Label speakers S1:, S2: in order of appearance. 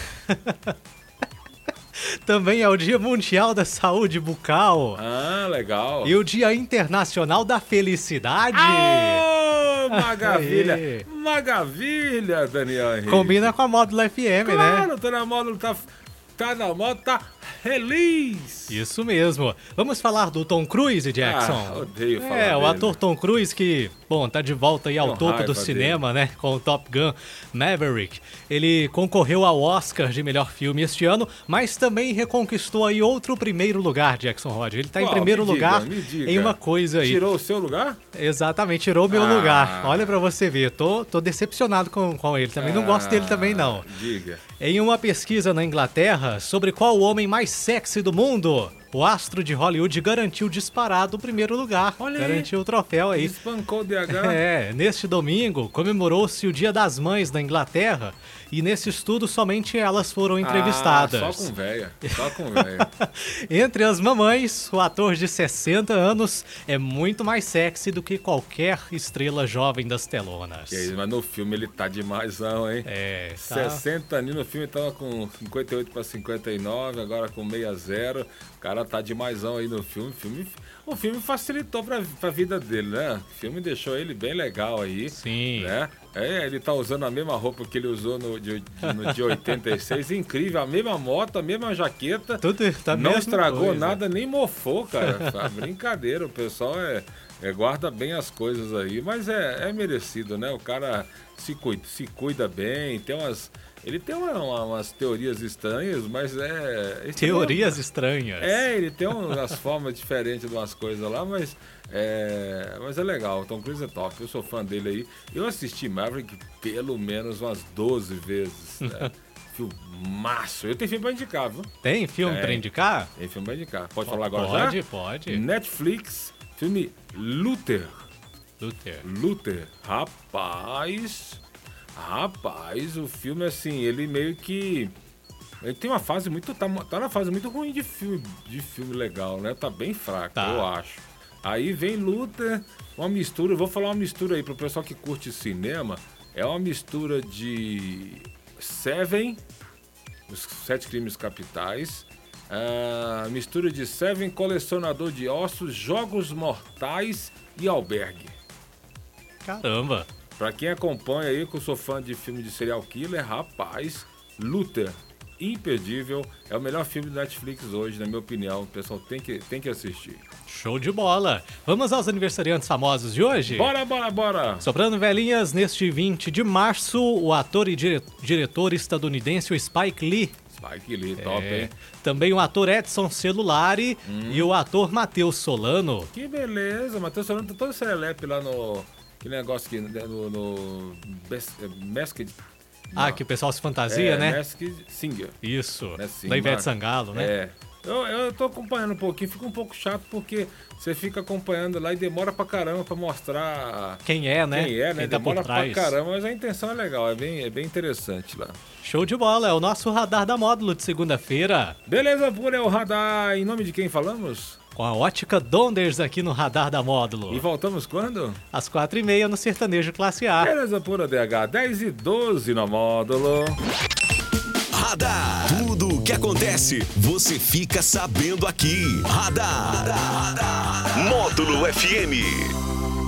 S1: Também é o Dia Mundial da Saúde Bucal.
S2: Ah, legal.
S1: E o Dia Internacional da Felicidade.
S2: Oh,
S1: Aê.
S2: Magavilha! Magavilha, Daniel Henrique.
S1: Combina com a Módulo FM, né?
S2: Claro, tá na moda, tá, tá na moda, tá feliz.
S1: Isso mesmo. Vamos falar do Tom Cruise, Jackson.
S2: Ah, odeio falar
S1: É, o
S2: dele.
S1: ator Tom Cruise que, bom, tá de volta aí ao
S2: Tenho
S1: topo do
S2: raiva
S1: cinema, né? Com o Top Gun Maverick. Ele concorreu ao Oscar de melhor filme este ano, mas também reconquistou aí outro primeiro lugar, Jackson Rod. Ele tá em
S2: Qual?
S1: primeiro
S2: Me diga,
S1: lugar
S2: me diga.
S1: em uma coisa aí.
S2: Tirou o seu lugar?
S1: Exatamente, tirou meu
S2: Ah.
S1: lugar. Olha pra você ver, tô, tô decepcionado com, com ele também. Não gosto dele também, não.
S2: Ah, Diga.
S1: Em uma pesquisa na Inglaterra sobre qual o homem mais sexy do mundo, o astro de Hollywood garantiu disparado o primeiro lugar.
S2: Olha aí. tá.
S1: garantiu o troféu aí.
S2: Espancou o DH.
S1: É, neste domingo comemorou-se o Dia das Mães na Inglaterra e nesse estudo somente elas foram entrevistadas.
S2: Ah, só com véia. Só com véia.
S1: Entre as mamães, o ator de 60 anos é muito mais sexy do que qualquer estrela jovem das telonas.
S2: Que isso, mas no filme ele tá demaisão, hein?
S1: É, tá.
S2: 60 anos no filme tava com 58 pra 59, agora com 60. O cara tá demaisão aí no filme. O filme, o filme facilitou pra, pra vida dele, né? O filme deixou ele bem legal aí.
S1: Sim.
S2: Né? É, ele tá usando a mesma roupa que ele usou no de, de- no de 86. Incrível, a mesma moto, a mesma jaqueta.
S1: Tudo tá a
S2: Não
S1: mesma
S2: estragou
S1: coisa.
S2: nada, nem mofou, cara. Tá brincadeira, o pessoal é, é- guarda bem as coisas aí, mas é, é merecido, né? O cara se cuida, se cuida bem, tem umas. Ele tem uma- uma- umas teorias estranhas, mas é. esse
S1: Teorias estranhas.
S2: é, ele tem umas formas diferentes de umas coisas lá, mas é, mas é legal. O Tom Cruise é top, eu sou fã dele aí. Eu assisti Maverick pelo menos umas 12 vezes. Né? Filmaço. Eu tenho filme pra indicar, viu?
S1: Tem filme
S2: Tem.
S1: pra indicar?
S2: Tem filme pra indicar. Pode falar agora
S1: pode,
S2: já?
S1: pode.
S2: Netflix, filme Luther.
S1: Luther.
S2: Luther. Rapaz. Rapaz, o filme, assim, ele meio que. Ele tem uma fase muito. Tá, tá na fase muito ruim de filme, de filme legal, né? Tá bem fraco,
S1: Tá.
S2: eu acho. Aí vem Luther, uma mistura. Eu vou falar uma mistura aí pro pessoal que curte cinema. É uma mistura de Seven, os Sete Crimes Capitais, ah, mistura de Seven, Colecionador de Ossos, Jogos Mortais e Albergue.
S1: Caramba.
S2: Pra quem acompanha aí, que eu sou fã de filme de serial killer, rapaz, Luther, imperdível, é o melhor filme do Netflix hoje, na minha opinião. O pessoal tem que, tem que assistir.
S1: Show de bola. Vamos aos aniversariantes famosos de hoje?
S2: Bora, bora, bora!
S1: Soprando velhinhas, neste 20 de março, o ator e dire- diretor estadunidense o Spike Lee
S2: Vai que lê, top,
S1: É.
S2: hein?
S1: Também o ator Edson Celulari
S2: Hum.
S1: e o ator Matheus Solano.
S2: Que beleza, Matheus Solano tá todo serelepe lá no. Que negócio aqui, né, no. no Bes- é, Masked.
S1: Ah,
S2: não.
S1: que o pessoal se fantasia,
S2: é,
S1: né?
S2: Masked Singer.
S1: Isso.
S2: né, sim,
S1: da Ivete
S2: Marco?
S1: Sangalo, né?
S2: É. Eu, eu tô acompanhando um pouquinho, fica um pouco chato porque você fica acompanhando lá e demora pra caramba pra mostrar
S1: Quem é, né?
S2: quem é, né?
S1: Quem tá por
S2: demora
S1: trás.
S2: pra caramba, mas a intenção é legal, é bem, é bem interessante lá.
S1: Show de bola, é o nosso radar da módulo de segunda-feira.
S2: Beleza pura, é o radar. Em nome de quem falamos?
S1: Com a ótica Donders aqui no radar da módulo.
S2: E voltamos quando?
S1: Às quatro e meia no Sertanejo Classe A.
S2: Beleza pura DH 10 e 12 no módulo.
S3: Radar. Tudo o que acontece, você fica sabendo aqui. Radar. Módulo FM.